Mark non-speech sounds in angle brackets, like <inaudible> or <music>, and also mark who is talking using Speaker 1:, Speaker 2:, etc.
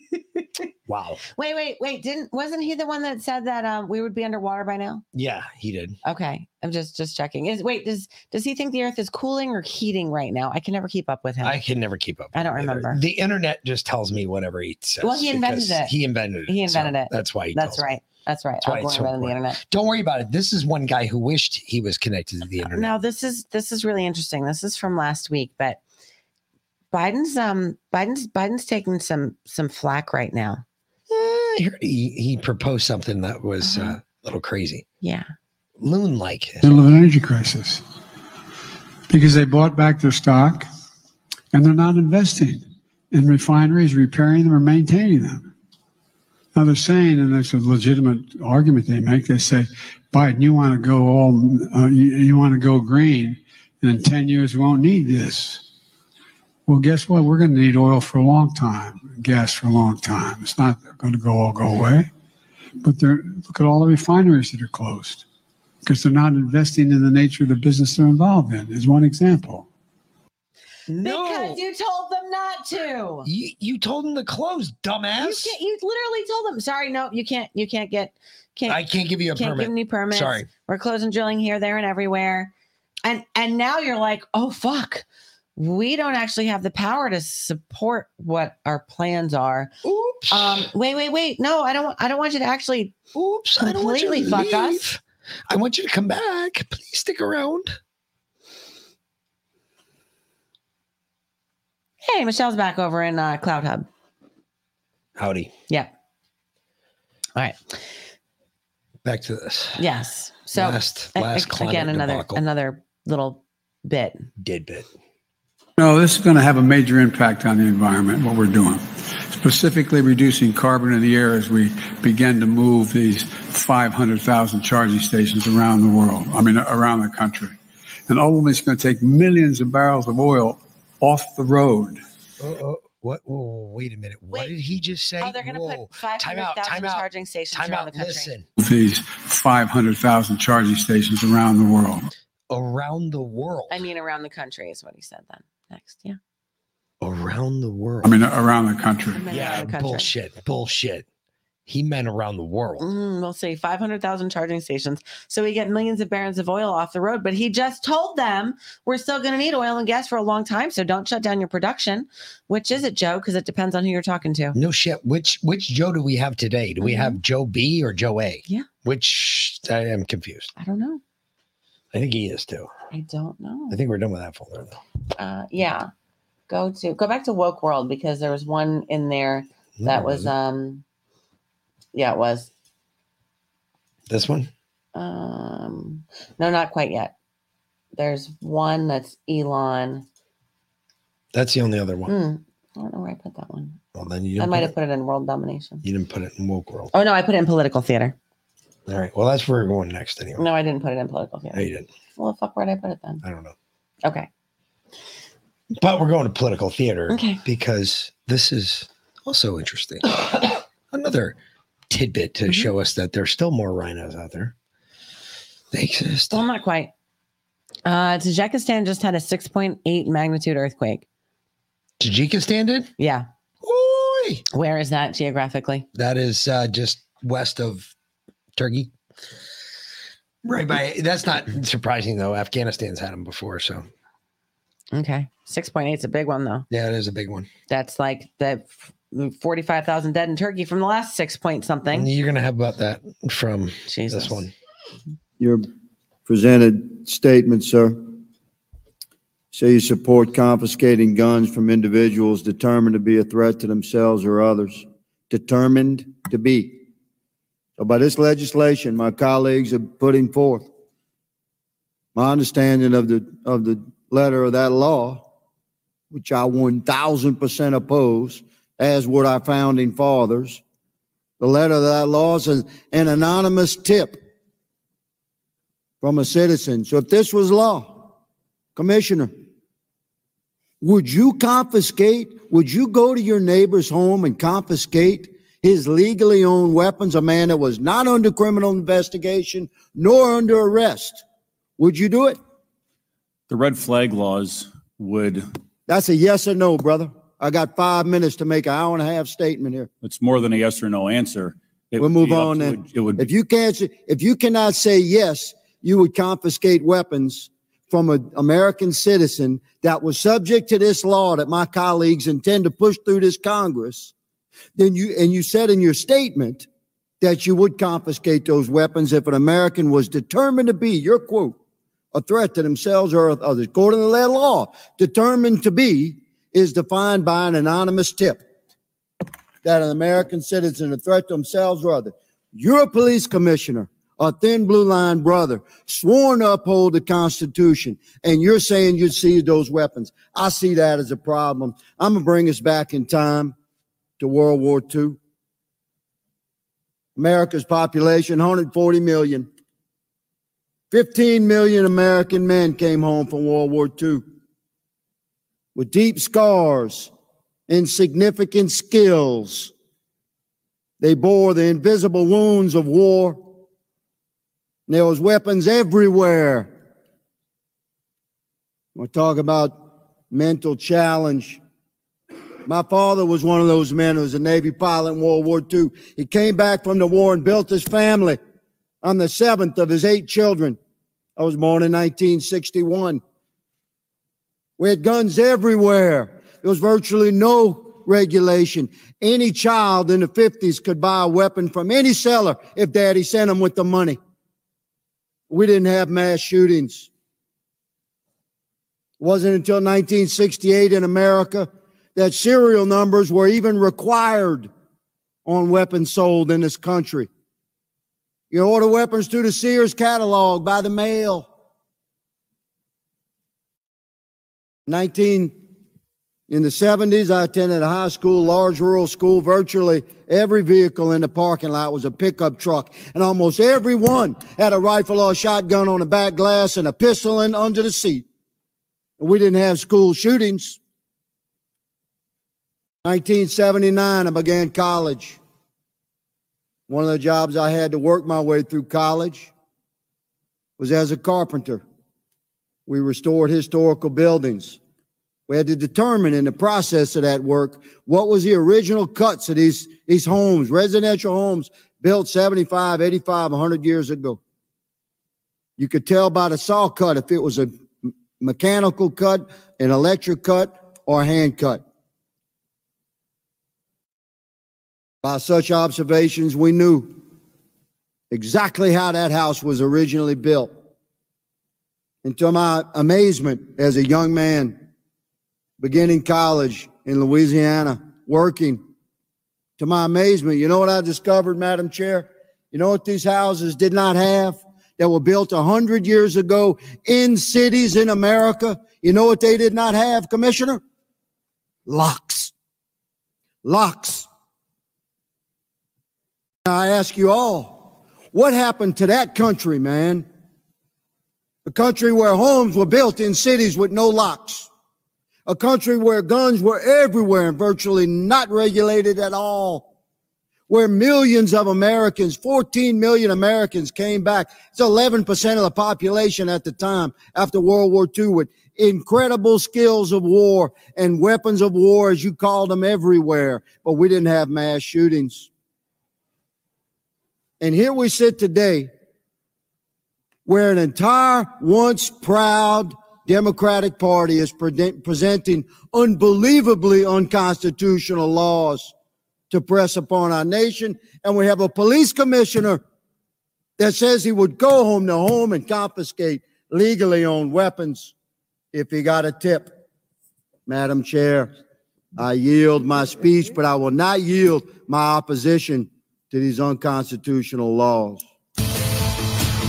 Speaker 1: Wow.
Speaker 2: Wait, wait, wait. Didn't wasn't he the one that said that um, we would be underwater by now?
Speaker 1: Yeah, he did.
Speaker 2: Okay, I'm just just checking. Is wait does does he think the Earth is cooling or heating right now? I can never keep up with him.
Speaker 1: I can never keep up.
Speaker 2: I don't remember.
Speaker 1: The internet just tells me whatever he says.
Speaker 2: Well, he invented it.
Speaker 1: He invented it.
Speaker 2: He
Speaker 1: so
Speaker 2: invented it.
Speaker 1: That's why he
Speaker 2: That's
Speaker 1: tells me.
Speaker 2: right. That's right.
Speaker 1: That's why
Speaker 2: Gore
Speaker 1: so
Speaker 2: invented the internet.
Speaker 1: Don't worry about it. This is one guy who wished he was connected to the internet.
Speaker 2: Now this is this is really interesting. This is from last week, but Biden's um Biden's Biden's taking some some flack right now.
Speaker 1: I heard he, he proposed something that was
Speaker 2: Uh-huh.
Speaker 1: uh, a little crazy.
Speaker 2: Yeah.
Speaker 1: Loon like.
Speaker 3: middle of an energy crisis because they bought back their stock and they're not investing in refineries, repairing them, or maintaining them. Now they're saying, and it's a legitimate argument they make. They say, Biden, you want to go all, uh, you, you want to go green, and in ten years we won't need this. Well, guess what? We're going to need oil for a long time, gas for a long time. It's not going to go all go away. But they're, look at all the refineries that are closed because they're not investing in the nature of the business they're involved in. Is one example. No.
Speaker 2: Because you told them not to.
Speaker 1: You, you told them to close, dumbass.
Speaker 2: You, you literally told them. Sorry, no, you can't. You can't get. Can't.
Speaker 1: I can't give you a
Speaker 2: can't
Speaker 1: permit.
Speaker 2: give any permits.
Speaker 1: Sorry.
Speaker 2: we're closing drilling here, there, and everywhere. And and now you're like, oh fuck, we don't actually have the power to support what our plans are.
Speaker 1: Oops.
Speaker 2: Um. Wait, wait, wait. No, I don't. I don't want you to actually.
Speaker 1: Oops. I don't want you to
Speaker 2: completely fuck us.
Speaker 1: I want you to come back. Please stick around.
Speaker 2: Hey, Michelle's back over in uh, CloutHub.
Speaker 1: Howdy.
Speaker 2: Yep. All right.
Speaker 1: Back to this.
Speaker 2: Yes. So
Speaker 1: Last- last
Speaker 2: again, another
Speaker 1: debacle.
Speaker 2: another little bit.
Speaker 1: Did bit.
Speaker 3: No, this is going to have a major impact on the environment, what we're doing. Specifically reducing carbon in the air as we begin to move these 500,000 charging stations around the world, I mean, around the country. And ultimately, it's going to take millions of barrels of oil off the road.
Speaker 1: Oh, oh, what? Whoa, wait a minute. What did he just say?
Speaker 2: Oh, they're going to put five
Speaker 1: Time
Speaker 2: hundred
Speaker 1: out. Time
Speaker 2: thousand
Speaker 1: out.
Speaker 2: charging stations
Speaker 1: Time
Speaker 2: around
Speaker 1: out.
Speaker 2: the country.
Speaker 1: Listen.
Speaker 3: These 500,000 charging stations around the world.
Speaker 1: Around the world.
Speaker 2: I mean, around the country is what he said. Then next, yeah.
Speaker 1: Around the world.
Speaker 3: I mean, around the country.
Speaker 2: meant
Speaker 1: yeah,
Speaker 2: the country.
Speaker 1: bullshit. Bullshit. He meant around the world.
Speaker 2: Mm, we'll say 500,000 charging stations. So we get millions of barrels of oil off the road. But he just told them we're still going to need oil and gas for a long time. So don't shut down your production. Which is it, Joe? Because it depends on who you're talking to.
Speaker 1: No shit. Which which Joe do we have today? Do we have Joe B or Joe A?
Speaker 2: Mm-hmm. Yeah.
Speaker 1: Which I am confused.
Speaker 2: I don't know.
Speaker 1: I think he is too.
Speaker 2: I don't know.
Speaker 1: I think we're done with that folder though.
Speaker 2: Uh, yeah. Go to go back to woke world because there was one in there
Speaker 1: No,
Speaker 2: that
Speaker 1: it
Speaker 2: was
Speaker 1: wasn't.
Speaker 2: um yeah it was
Speaker 1: This one?
Speaker 2: um no not quite yet there's one that's elon
Speaker 1: That's the only other one.
Speaker 2: Hmm, i don't know where i put that one
Speaker 1: Well, then you
Speaker 2: i might have put it in world domination
Speaker 1: you didn't put it in woke world.
Speaker 2: oh no i put it in political theater
Speaker 1: All right. Well, that's where we're going next anyway.
Speaker 2: no i didn't put it in political
Speaker 1: No,
Speaker 2: theater
Speaker 1: you didn't.
Speaker 2: well fuck where did i put it then
Speaker 1: I don't know.
Speaker 2: okay
Speaker 1: But we're going to political theater
Speaker 2: Okay.
Speaker 1: because this is also interesting. <coughs> Another tidbit
Speaker 2: Mm-hmm.
Speaker 1: to show us that there's still more RINOs out there. They exist.
Speaker 2: well not quite uh tajikistan just had a 6.8 magnitude earthquake
Speaker 1: Tajikistan did?
Speaker 2: yeah
Speaker 1: Oi!
Speaker 2: where is that geographically
Speaker 1: That is uh, just west of Turkey. Right by that's not surprising though. Afghanistan's had them before, so
Speaker 2: okay 6.8 is a big one though
Speaker 1: yeah, it is a big one.
Speaker 2: That's like the f- 45,000 dead in Turkey from the last six point something.
Speaker 1: And you're gonna have about that from
Speaker 2: Jesus.
Speaker 1: this one.
Speaker 4: Your presented statement, sir. Say you support confiscating guns from individuals determined to be a threat to themselves or others. determined to be. So by this legislation, my colleagues are putting forth my understanding of the of the letter of that law, which I one thousand percent oppose, as would our founding fathers. The letter of that law is an, an anonymous tip from a citizen. So if this was law, Commissioner, would you confiscate? Would you go to your neighbor's home and confiscate his legally owned weapons, a man that was not under criminal investigation nor under arrest? Would you do it?
Speaker 5: The red flag laws would,
Speaker 4: That's a yes or no, brother. I got five minutes to make an hour and a half statement here.
Speaker 5: it's more than a yes or no answer. It
Speaker 4: We'll move on
Speaker 5: to-
Speaker 4: then.
Speaker 5: It would,
Speaker 4: If you can't, if you cannot say yes, you would confiscate weapons from an American citizen that was subject to this law that my colleagues intend to push through this Congress, then you, and you said in your statement that you would confiscate those weapons if an American was determined to be, your quote, a threat to themselves or others. According to that law, determined to be is defined by an anonymous tip that an American citizen, a threat to themselves or others. You're a police commissioner, a thin blue line brother, sworn to uphold the Constitution, and you're saying you'd seize those weapons. I see that as a problem. I'm gonna bring us back in time to World War II. America's population, 140 million. 15 million American men came home from World War II with deep scars and significant skills. They bore the invisible wounds of war. There was weapons everywhere. We'll talk about mental challenge. My father was one of those men who was a Navy pilot in World War II. He came back from the war and built his family. I'm the seventh of his eight children. I was born in 1961. We had guns everywhere. There was virtually no regulation. Any child in the 50s could buy a weapon from any seller if daddy sent them with the money. We didn't have mass shootings. It wasn't until 1968 in America that serial numbers were even required on weapons sold in this country. You order weapons through the Sears catalog by the mail. 19 in the 70s, I attended a high school, large rural school. Virtually every vehicle in the parking lot was a pickup truck, and almost every one had a rifle or a shotgun on the back glass and a pistol in under the seat. We didn't have school shootings. 1979, I began college. One of the jobs I had to work my way through college was as a carpenter. We restored historical buildings. We had to determine in the process of that work what was the original cuts of these, these homes, residential homes built 75, 85, 100 years ago. You could tell by the saw cut if it was a mechanical cut, an electric cut, or a hand cut. By such observations, we knew exactly how that house was originally built. And to my amazement as a young man, beginning college in Louisiana, working, to my amazement, you know what I discovered, Madam Chair? You know what these houses did not have that were built a hundred years ago in cities in America? You know what they did not have, Commissioner? Locks. Locks. I ask you all, what happened to that country, man? A country where homes were built in cities with no locks. A country where guns were everywhere and virtually not regulated at all. Where millions of Americans, 14 million Americans came back. It's 11% of the population at the time after World War II with incredible skills of war and weapons of war, as you called them, everywhere. But we didn't have mass shootings. And here we sit today where an entire once proud Democratic Party is pre- presenting unbelievably unconstitutional laws to press upon our nation. And we have a police commissioner that says he would go home to home and confiscate legally owned weapons if he got a tip. Madam Chair, I yield my speech, but I will not yield my opposition to these unconstitutional laws.